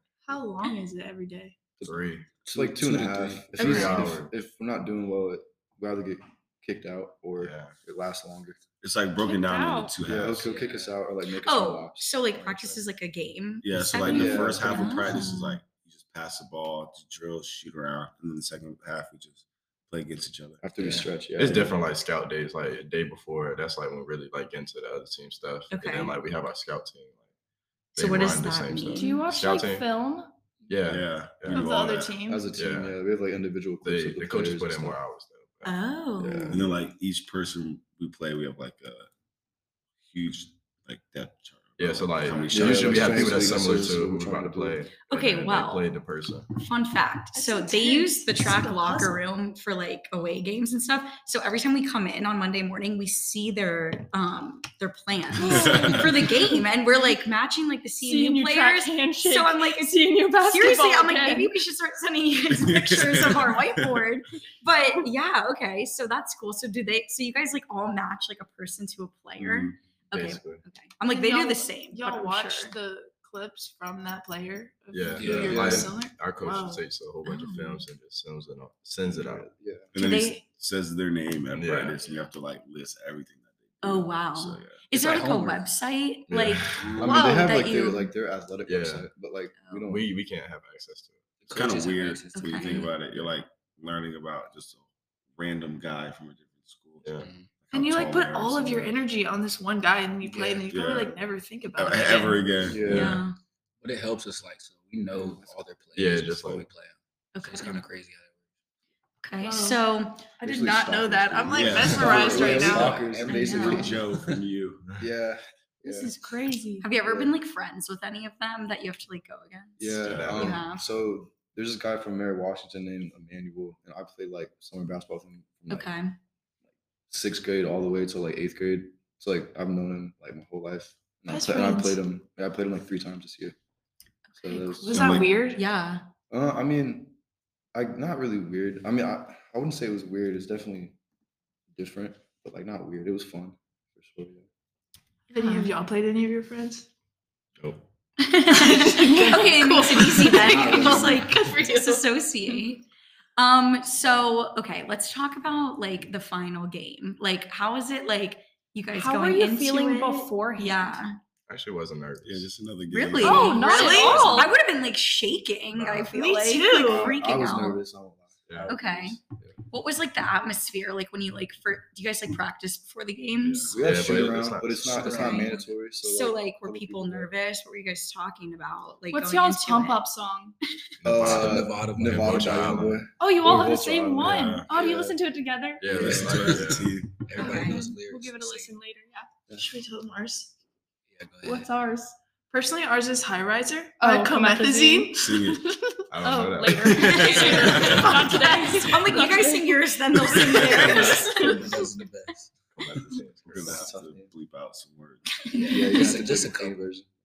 How long is it every day? Three. It's like two and a half. If, Okay. it's- Three if, hours. if we're not doing well, it, we either get kicked out or Yeah. it lasts longer. It's like broken Checked down out. into two Yeah, halves. he'll kick us out or like make us Oh, collapse. so like practice is like a game. Yeah, so I like the think- Yeah. first half of practice is Ah. like you just pass the ball, just drill, shoot around, and then the second half we just play against each other. after we Yeah. stretch. Yeah, It's different like scout days, like a day before. That's like when we really like get into the other team stuff. And Okay. then like we have our scout team. Like, So they what does run the that same stuff. Do you watch Shout like team. film? Yeah. Yeah, yeah. we do Of the all other that. team? As a team, Yeah. yeah. we have like individual clips They, of the, the coaches put players in and more stuff. hours though. but- Oh. Yeah. And then like each person we play, we have like a huge like depth chart. Yeah, so like how many Yeah, shots usually we we have take. people that's translate similar this to is who what we're we're about to trying play. Okay, Well, wow. Play the person. Fun fact. That's So intense. they use the This is track a locker puzzle. room for like away games and stuff. So every time we come in on Monday morning, we see their um their plans for the game and we're like matching like the Seeing CMU you track players. handshake. So I'm like, it's seeing you basketball. seriously, I'm like, again. maybe we should start sending you guys pictures of our whiteboard. But yeah, okay. So that's cool. So do they so you guys like all match like a person to a player? Mm-hmm. Okay. Okay. Basically. I'm like, they do Y'all- the same. but Y'all I'm watch sure. the clips from that player? of Yeah, your yeah, like- wrestler? Our coach Wow. takes a whole bunch of Oh. films and just sends it out. Sends it out. Yeah, and Do then they- it says their name at Yeah. practice, and you have to like list everything that they do. Oh, wow. So yeah. Is It's there like like a homework. website? Yeah. Like I wow, mean they have that like you their like their athletic Yeah. website, but like we Oh. don't. We we can't have access to it. The It's kind coaches of have weird access to when you it. think about it. You're like learning about just a random guy from a different school. Yeah. Mhm. how And you tall like they put are, all of your so- energy on this one guy, and you play, Yeah. and then you probably Yeah. like never think Uh, about it again. ever again. Yeah. yeah. But it helps us like so we know all their plays. Yeah, just before like- we play 'em. So Okay. it's kind of crazy. Okay, Wow. Oh. so I did Usually not know stalkers that. do I'm that. like Yeah. mesmerized Yeah, right now. stalkers and I basically know. Joe from you. Yeah. This yeah. is crazy. have you ever Yeah. been like friends with any of them that you have to like go against? Yeah. Yeah. Um, Yeah. So there's this guy from Mary Washington named Emmanuel, and I played like summer basketball with him from like, Okay. sixth grade all the way to like eighth grade. So like I've known him like my whole life, and, I, Best pla- and I friends. played him. Yeah, I played him like three times this year. So Okay, that cool. was, Was I'm that like- weird? Yeah. Uh, I mean, I not really weird. I mean, I, I wouldn't say it was weird. It's definitely different, but like not weird. It was fun for sure. yeah. Have any of y'all played any of your friends? Nope. okay, it Cool. makes it easy then. You Cool. just like Good for you. disassociate. Um, so okay, let's talk about like the final game. Like, how is it like you guys How were going you into feeling it? beforehand? Yeah. Actually wasn't nervous. Yeah, just another game. Really? Oh, not at really? all. I would have been like shaking, I Nah. feel Me like, like, too. I- freaking I, was out. nervous. I won't lie. I was Okay. nervous, yeah. What was like the atmosphere like when you like for do you guys like practice before the games? We have Yeah, but shoot it's around, not but it's not it's not super- mandatory. So, So, like, were other people do it. nervous? What were you guys talking about? Like What's going y'all's into pump it? up song? Nevada. Uh, Nevada, Nevada. Nevada Vulture by Young Island. Boy. Oh, you all We're have the both same on, one. yeah. Oh, do you Yeah. listen to it together? Yeah, Yeah, that's it's like, yeah. like- Everybody Okay. knows the lyrics. We'll give it a Sing. listen later. Yeah. Should we tell them ours? Yeah, go ahead. What's ours? Personally, ours is High Riser by Oh, Comethazine. Sing it. I Oh, don't know later. that. Not today. I'm like, you guys sing yours, then they'll sing theirs. Those are the best. Come back to see us. We're gonna That's have tough, to man. bleep out some words. Yeah, you Just have to a- just do a the clean couple. version.